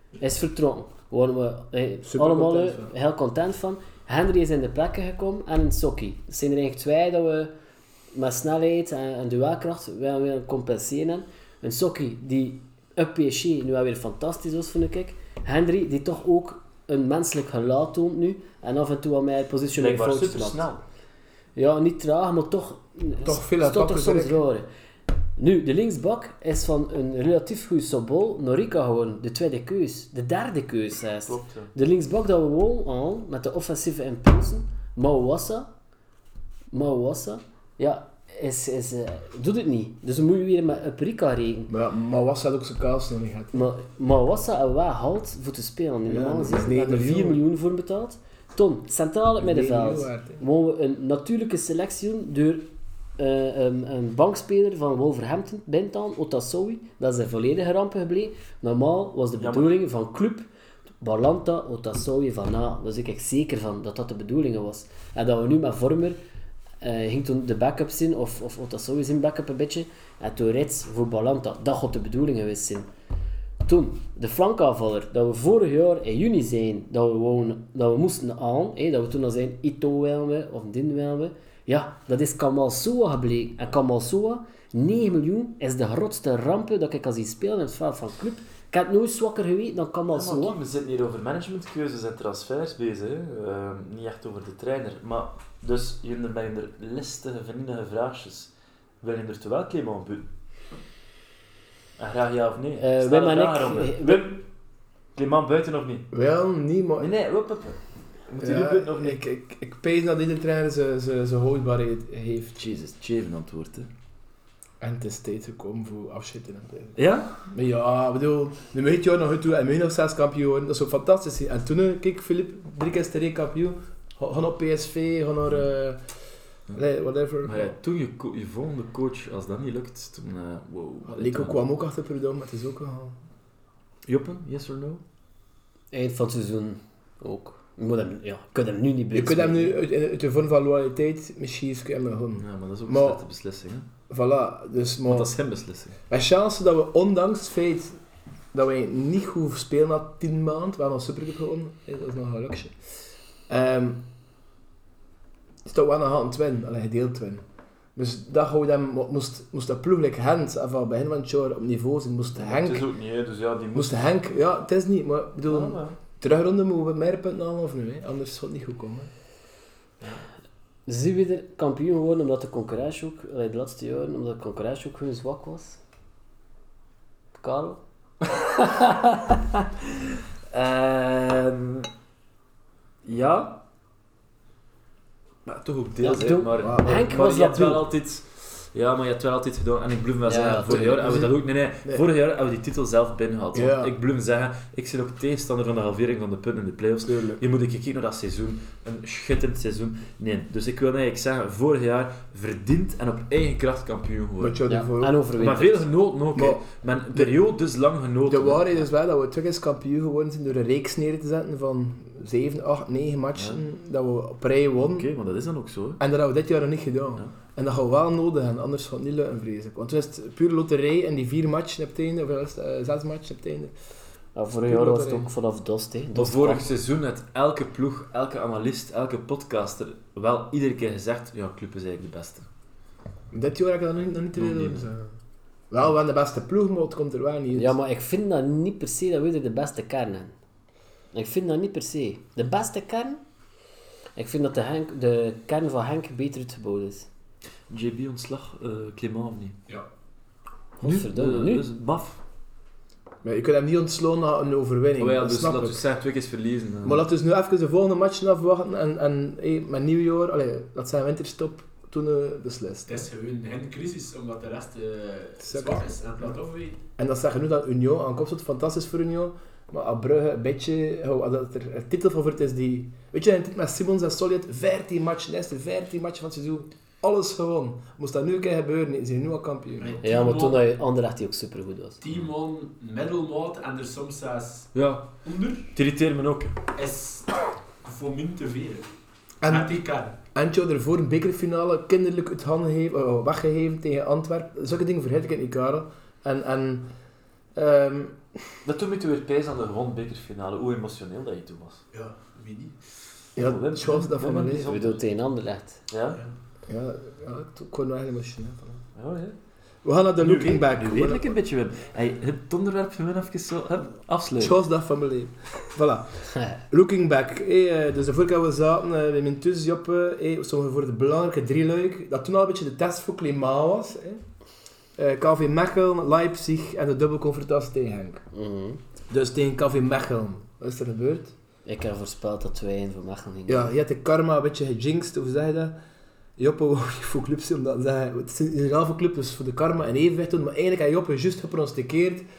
is vertrokken. Daar waren we eh, Super allemaal content eh, van. heel content van. Henry is in de plekken gekomen en een Sokkie. Het zijn er eigenlijk twee dat we met snelheid en, en duelkracht wel weer compenseren. Een Sokkie die op PSG nu wel weer fantastisch was, vond ik. Henry die toch ook een menselijk geluid toont nu. En af en toe al mij positioneel Blijkbaar fouten maakt. supersnel. Ja, niet traag, maar toch... Toch veel is toch uitpakken, soms zeg. raar. Nu, de linksbak is van een relatief goede Sobol Norika gewoon de tweede keus. De derde keus, zelfs. Klopt, ja. De linksbak dat we gewoon al met de offensieve impulsen, Mawassa, Mawassa, ja, is, is, eh, doet het niet. Dus dan moet je weer met op Rika rekenen. Maar, ja, maar was dat ook zijn kaas nog niet gehad? Maar Mawassa en Wa houdt voor te spelen. Ja, Normaal dat is gezien hebben we negen er 4 miljoen. miljoen voor betaald. Ton, centraal het middenveld. Negen miljoen waard, hè. Mogen we een natuurlijke selectie doen door eh, een, een bankspeler van Wolverhampton, Bentan, Otasowi. Dat is een volledige rampen gebleven. Normaal was de Jammer. bedoeling van club Balanta, Otasowi, Van A. Dus ik kijk zeker van dat dat de bedoeling was. En dat we nu met Vormer eh, ging toen de backup in, of, of Otasowi zijn backup een beetje. En toen Reds voor Balanta. Dat had de bedoeling geweest zijn. Toen, de flankaanvaller, dat we vorig jaar in juni zijn, dat we, wonen, dat we moesten aan, hè, dat we toen al zijn Ito wilden of Din wilden. Ja, dat is Kamal Soa gebleken. En Kamal Soa, 9 miljoen, is de grootste rampen dat ik al zie spelen in het veld van club. Ik heb het nooit zwakker geweten dan Kamal Ja, maar Soa. kijk, we zitten hier over managementkeuzes en transfers bezig. hè. Ehm, niet echt over de trainer. Maar dus, je hebt er bij er listige, vriendige vraagjes. Wil je er te wel Clement buiten? En graag ja of nee? Eh, Stel Wim een en vraag ik- eronder. eh, Wim, Clement buiten of niet? Wel, niet, maar... Nee, nee, wup, wup, wup. Moet je Ja, nu buiten of niet? Ik, ik, ik pees dat iedere trainer zijn- zijn zijn houdbaarheid heeft. Jezus, Cheven antwoord, hè. En het is tijd gekomen voor afschitten. en dergelijke. Ja? Maar ja, ik bedoel, nu weet je nog goed toe en we zijn nog zes kampioen. Dat is ook fantastisch. En toen, eh, kijk, Filip, drie keer sterk kampioen. Ga ga naar PSV, ga naar... eh, nee, whatever. Maar ja, toen je, co- je volgende coach, als dat niet lukt, toen... eh, wow. Maar Lico kwam ook achter Prudhomme, maar het is ook al... Joppen, yes or no? Eind van het seizoen ook. Je moet hem, ja, je kunt hem nu niet Je kunt hem nu uit, uit de vorm van loyaliteit misschien eens kunnen gewoon. Ja, maar dat is ook Maar- een slechte beslissing, hè. Voilà, dus maar... Want dat is zijn beslissing. Wij chance dat we ondanks het feit dat wij niet goed spelen na 10 maanden, we hebben al Supercup gewonnen, hè, dat is nog een gelukje. Ehm is toch wel nog een twin, een gedeeld twin. Dus dat houdt hem, moest, moest dat ploegelijk Hent, van het begin van het jaar op niveau zijn, moest Het is Henk, ook niet, hè, dus ja, die moest Henk, ja, het is niet, maar ik bedoel, Ah, maar. terugronde moeten we meer punten halen of nu, hè? anders zal het niet goed komen. hè. Zijn we er kampioen geworden omdat de concurrentie ook, allee, de laatste jaren, omdat de concurrentie ook gewoon zwak was? Karel? Ehm, ja. Maar toch ook deels, Ja, hè, doe- maar, Wauw. maar Henk was je dat hebt wel doel. altijd... Ja, maar je hebt wel altijd gedaan, en ik blijf wel Ja, zeggen, ja, vorig tuurlijk. jaar hebben we dat ook... Nee, nee, Nee. vorig jaar hebben we die titel zelf binnengehaald. want Ja. Ik blijf zeggen, ik zit ook tegenstander van de halvering van de punten in de playoffs. Tuurlijk. Je moet een keer kijken naar dat seizoen. Een schitterend seizoen. Nee, dus ik wil eigenlijk zeggen, vorig jaar verdiend en op eigen kracht kampioen geworden. Wat je Ja, ervoor ook- en overwinterd. Maar veel genoten ook, hè. Maar- Men een periode dus lang genoten. De waarheid is wel dat we terug eens kampioen geworden zijn door een reeks neer te zetten van 7, 8, 9 matchen. Dat we op rij wonnen. Oké, maar dat is dan ook zo, hè. En dat hebben we dit jaar nog niet gedaan. Ja. En dat gaan we wel nodig hebben, anders gaat het niet lukken, vrees ik. Want toen is het puur loterij en die vier matchen op het einde, of wel, eh, zes matchen op het einde. Ja, vorig jaar was het ook vanaf Dost, hè. Maar Dost vorig seizoen had elke ploeg, elke analist, elke podcaster wel iedere keer gezegd, ja, Club is eigenlijk de beste. Dit jaar heb ik dat nog, nog niet te Nog veel niet, over zeggen. Wel, we hebben de beste ploeg, maar het komt er wel niet uit. Ja, maar ik vind dat niet per se dat we er de beste kern hebben. Ik vind dat niet per se. De beste kern? Ik vind dat de, Henk, de kern van Henk beter uitgebouwd is. JB ontslag, eh Clément of niet? Ja. Godverdomme, Eh, nu? Dus baf. Maar je kunt hem niet ontslaan na een overwinning. Oh ja, dat dus snap laten we ik. zeggen, twee keer verliezen. eh. Maar laten we dus nu even de volgende match afwachten en, en hey, met nieuwjaar, allee, dat zijn winterstop, toen eh, beslist. Het is gewoon hen crisis, omdat de rest eh Sukker. zwak is en plateau weet. En dat zeggen nu dat Union aan kop staat, fantastisch voor Union. Maar aan Brugge, een beetje, hou- dat er een titelfavoriet is die... Weet je, een titel met Simons en Solid, 14 matchen, de eerste 14 matchen van het seizoen, alles gewonnen. Moest dat nu een keer gebeuren, is hij nu al kampioen. Met Ja, maar Timon- toen dat je Anderlecht die ook supergoed was. Timon, middelmaat en er soms zelfs Ja, onder, het irriteert me ook. hè. is voor min te veel. En Met die kern. en het jaar ervoor een bekerfinale kinderlijk uit handen gegeven, eh, weggegeven tegen Antwerpen. Zulke dingen vergeet ik in Karel. En, en ehm, Dat toen moeten we weer pijs aan de rondbekerfinale, hoe emotioneel dat je toen was. Ja, wie niet? ja, Oh, Wim, het was Wim, dat van mijn Wim, leven. Ik bedoel tegen Anderlecht. Ja? Ja, ja, ik kon wel emotioneel van. Oh, ja. We gaan naar de looking back. Nu weet ik een beetje, Wim. Hey, het onderwerp gewoon even zo hup, Het afsluiten. was dag van mijn leven. Voilà. Looking back. Hey, eh, dus de vorige keer we zaten eh, bij mijn tussenjoppen, hey, sommigen eh, voor de belangrijke drieluik, dat toen al een beetje de test voor klimaat was. hè. Eh, KV Mechelen, Leipzig en de dubbelconfrontatie tegen Henk. Mhm. Dus tegen KV Mechelen. Wat is er gebeurd? Ik heb voorspeld dat 2-1 voor Mechelen ging. Ja, je hebt de karma een beetje gejinxed, hoe zeg je dat? Joppe wou niet voor clubs zijn, omdat hij, het is een halve club, dus voor de karma en evenwicht doen. Maar eigenlijk had Joppe juist gepronosticeerd